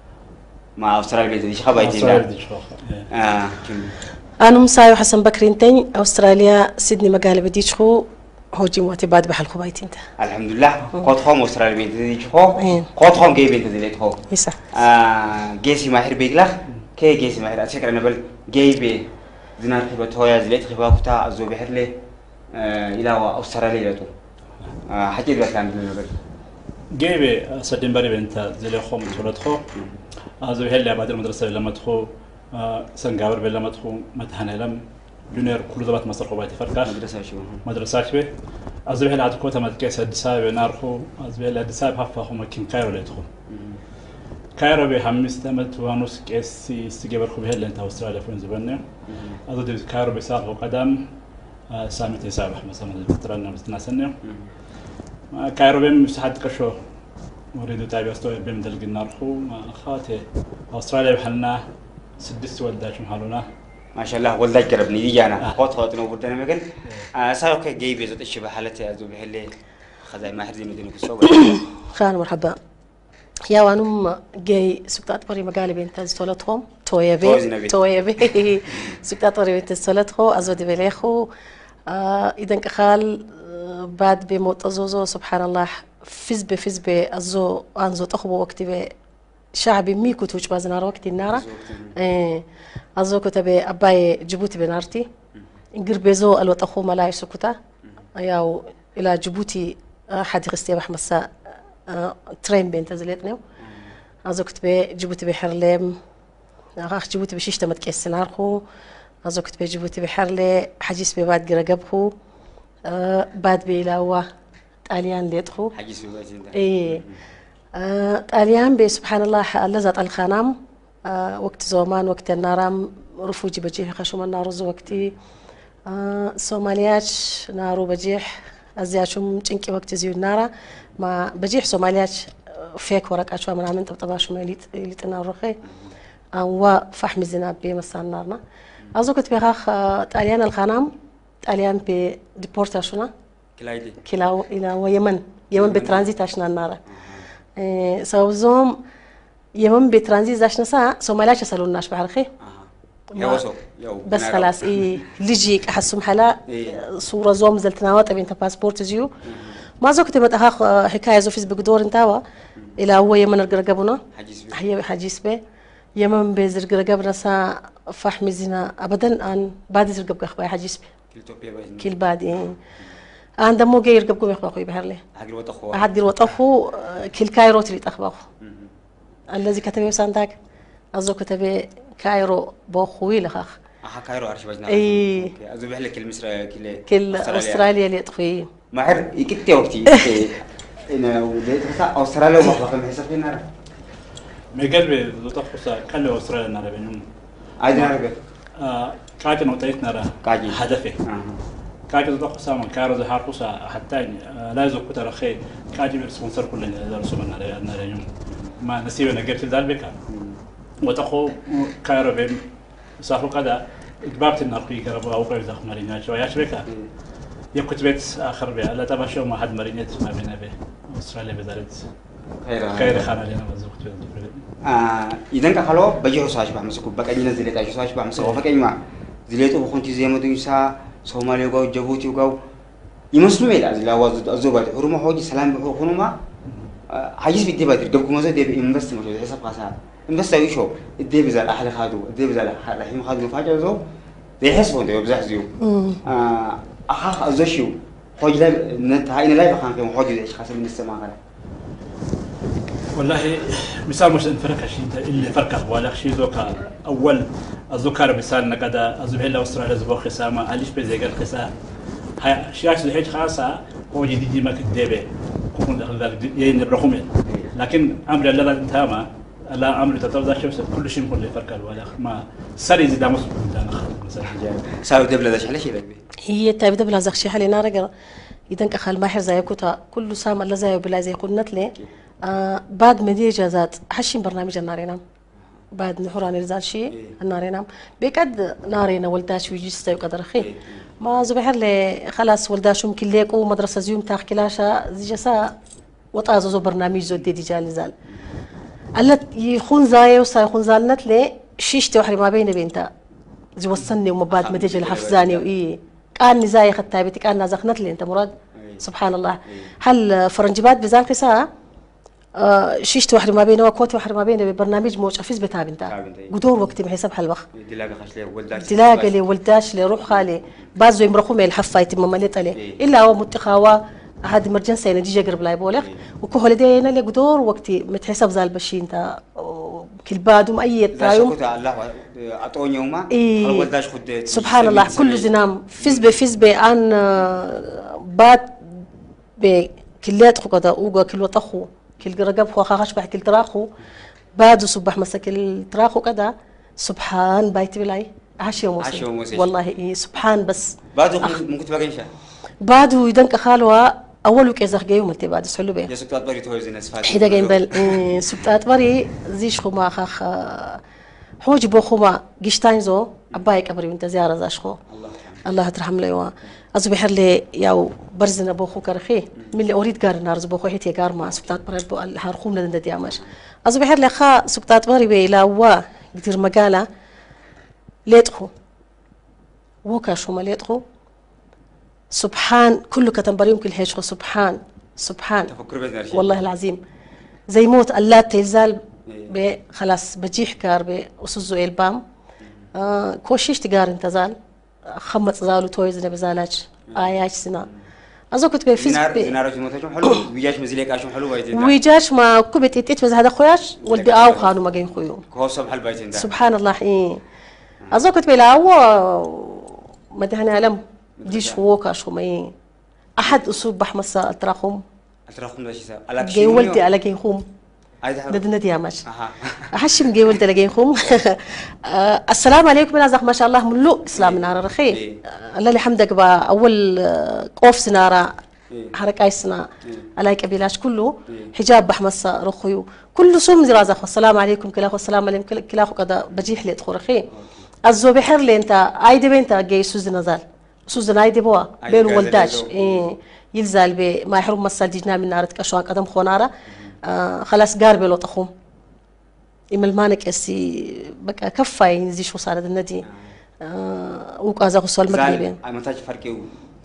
أستراليا لا. زديش خو آه أنا مسايو حسن بكري انتين. أستراليا سيدني مقالة بديش خو هوجي مواتي بعد بحل خبايتي انت. الحمد لله قوت خام أستراليا بيت زديش خو إيه. قوت خام بيت زديش خو. يسا آه جيسي ماهر بيقلخ. كي جيسي ماهر؟ أتشكر أنا بل جيبي زنار خبت هويا زليت خبا كتا أزو بحر لي آه إلى أستراليا لتو آه حكيت بس عن بل جيب سدين بري بنت زلي خو متولد خو. أزو هلا بعد المدرسة لما تخو سنجابر بلا تخو متهنا لم جونيور كل ذبات مصر خو بايتي فرقاش مدرسة شو؟ مدرسة شوي أزو هلا عاد كوتا مدكيس الدساب نارخو أزو هلا الدساب هفا خو مكين كايرو بي حمس تمت وانوس كيس استجبر خبه اللي انت استراليا فين زبنا هذا دي كايروبي صار قدم سامي تسابح مثلا الفترة اللي كايرو بي مش حد قشو وريد تابع استوى بيم دلق النارخو ما خاته استراليا بحنا سدس ولداش محلونا ما شاء الله ولداش قربني دي أنا قوت قوت نو بدنا مكن صار كي جيبي زت الشبه حالته ازو بهلي خذا ما حد يمدني في الصوب خان مرحبا يا وانم جاي سبتات بري مقالي بنت زولتهم تويا بي توزنا بي. تويا بي. سبتات بري بنت زولتهم أزود بليخو آه إذا كخال آه، بعد بموت أزوزو سبحان الله فيز بي فيز بي أزو أنزو تخبو وقت بي شعبي ميكو توش بازنار وقت النارة إيه أزو كتبي أباي جيبوتي بنارتي قربيزو الوطخو ملاي سكوتا. ياو إلى جيبوتي أحد غستي محمد ترين بين تزليتنيو أزو كتبي جيبوتي بحرلم أخ جيبوتي بشيش تمت كيس سنارخو أزو كتبي جيبوتي بحرلي حجيس بباد قرقبخو بعد بيلاوا طاليان ليتخو سوى زين إيه طاليان بي سبحان الله لزت الخنام وقت زومان وقت النارام رفوجي بجيح خشوم النار وقتي سومالياش نارو بجيح أزياشم چنكي وقت زيو النارا ما بجيح سومالياش آه، فيك ورق أشوا من عمين طبطباش ما يليت يليت النار رخي أو فحم الزناب بي مسان نارنا. أزو كنت بخاخ آه، طاليان الخنام طاليان بي ديبورتاشونا كلايدي كلا إلى ويمن يمن. بترانزيت عشنا النار سوزوم يمن بترانزيت عشنا سا سومالياش يسألوناش بعرخي يا وصو يو بس خلاص إيه لجيك أحسهم حلا إيه. صورة زوم زلتنا أنت باسبورت زيو. ما زوجتي متأخخ حكاية زو فيس بقدور أنتوا إلى هو يمن سوى هي حجيس به يمن بيزر قرقبنا سا فحم زنا أبدا أن بعد زر قرقب أخبار حجيس به كل بعد إيه. أنا دمو جاي يرقبكم يا أخوي بحر لي. حق الوقت أخوة. أحد وطخو كل كايرو تري تخبخ الذي كتبه سانتاك أزو كتبه كايرو بوخوي لخخ أها كايرو عرش بجنا إيه. أزو بحلك المصر كل كل أستراليا. اللي تخوي ما عر يكتي وقتي إن وديت خسا أستراليا وما من حساب فينا ميقلبي زوتخوسا كله أستراليا نارا بينهم عايز نعرف كاجن وطيت نارا كاجي. هدفه كاجي زوتخوسا من كارو زهار خوسا حتى لا يزو كتر خي كاجي بسبونسر كل درسوا من نارا نارا يوم ما نسيبنا قلت ذلك وتخو كايرو بين سافو قدا إجبابت النار في قرب أو قرب زخ مارينا شو ياش يكتب بيت آخر بها لا تبع شو ما حد مارينيت ما بينا به أستراليا بدارت خير. خانة لنا مزوجت بيت إذا كخلو بجي حساش بحمد سكوب بقى جينا زليت عشان حساش بحمد سكوب فكأني ما. زليتو بخونتي زي ما تنسى سومالي وقاو جيبوتي وقاو يمسلو ميلا زلا واز الزوبات هرما حوجي سلام بخونو ما حاجز بدي بدر قبل كم زود دي انفست مش حساب قاسا. إنفست اي شو. دي بزال أحلى خادو. دي بزال رحيم خادو فاجا زو. دي حسبوا دي بزح زيو ازشيو حوجي لا نتهاي لا بخان كم حوجي إيش خاصه من السماء غير والله مثال مش انفرك شيء اللي فركه ولا شيء ذوك أول الذكر مثال نقدا ازبه لا أستراليا زبو خسامة عليش هاي شاش الحج خاصه دي ما كدبه كون دخل ذلك ين برقم لكن أمر الله لا أمر تتوزع شمس كل شيء كل فركه ولا ما سري زي دامس مثلا ساوي دبله ذا شحال شي لك هي تابي دبلا زخشي حالي نارا قرا إذا كخال ماحر زي كوتا كل سام الله زي بلا زي قلنت لي آه بعد مدي إجازات حشين برنامج النارينام. بعد نحوراني رزال شي النارينام. بيقد نارينا ولداش ويجي ستايو قدر خي ما زبحر لي خلاص ولداش ممكن ليكو مدرسة زيوم تاخ كلاشا زي جسا وطازو زو برنامج زو دي ديجال زال قالت يخون زاي وسا يخون زالنت لي شيشتي وحري ما بين بينتا. زي وصلني وما بعد ما تيجي الحفزاني وإيه. كأن زاي خدتها بيتي كان نازخنت لي أنت مراد. سبحان الله. هل فرنجبات بذلك ساعة آه شيشت واحد ما بينه وكوت واحد ما بينه ببرنامج موج افيز بتاب انت تابنتا. قدور وقت بحساب حلبخ دلاقة خش لي ولداش لي روح خالي. بازو يمرخو ميل حفا يتم مليت عليه. إيه. إلا هو متخاوا هاد مرجنسي نجي قرب لاي بولك وكو هوليدينا لي قدور وقتي متحسب زال بشي أنت كل بادم اي تايوم الله إيه. سبحان الله كل زنام. فيز بي فيز بي ان آه، بات خو كذا أوغا كل وطخو كل قرقب خو خاخش بح كل تراخو بعد صبح مسك التراخو كذا سبحان بايت بلاي عاش يوم. والله إيه سبحان بس. بعد ممكن تبقى إنشاء بعد يدنك خالوا أول وكيزخ جاي ومتي بعد سحلو بيه يا سكتات بري توي زين اسفات حدا جاي بل إيه، سبتات بري زيش خما خخ حوج بو خما جيشتاين زو أباي كبري وانت زيارة زاشخو الله الله ترحم لي أزو بحر لي ياو برزنا بوخو كرخي. من اللي أريد قار نار زبوخو حيتي قار ما سبتات بري بو الهارخوم لدن ديامش أزو بحر لي خا سبتات بري بي لا وا قدر مقالة. ليتخو وكا شو ما ليتخو سبحان كله كتن بريم كل هيشخو سبحان سبحان. والله العظيم. زي موت اللات تيزال ب خلاص بجيح كار ب أسوزو إلبام آه كوشيش تقار انتزال خمت زالو تويز نبزالاش آياش سنا أزو كنت بفيز وياش مزيلك عشان حلو؟ بايتين ويجاش ما كبت يتيت بس هذا خوياش؟ ولدي آو خانو ما جاين خويو سبحان الله إيه. أزو كنت بلاو ما دهنا علم ديش ووكا شو ما إيه أحد أسوب بحمسة ده شيء على جاي ولدي على جاي خوم ندنا ديامش أها أحشم جي ولد لقين خوم آه، السلام عليكم نازق ما شاء الله ملو إسلام نار رخي الله الحمد با أول قوف سنارة إيه. حركة سنا على قبيلاش كله. حجاب بحمص رخيو كل سوم زرازة السلام عليكم كلا خو السلام عليكم كلا- كلا خو كذا بجيح لي تخور رخي الزو بحر لي انت ايدي بنت جاي سوز نزال سوز ايدي بوا أي بين ولداش. إيه يلزال بي ما يحرم مسال ديجنا من نارت كشوان قدم خونارة آه خلاص قار بلو تخوم. إمال مانك أسي بقى كفاي نزي شو صار النادي آه وكازا خصوصا المغربين زال امتاج فرقي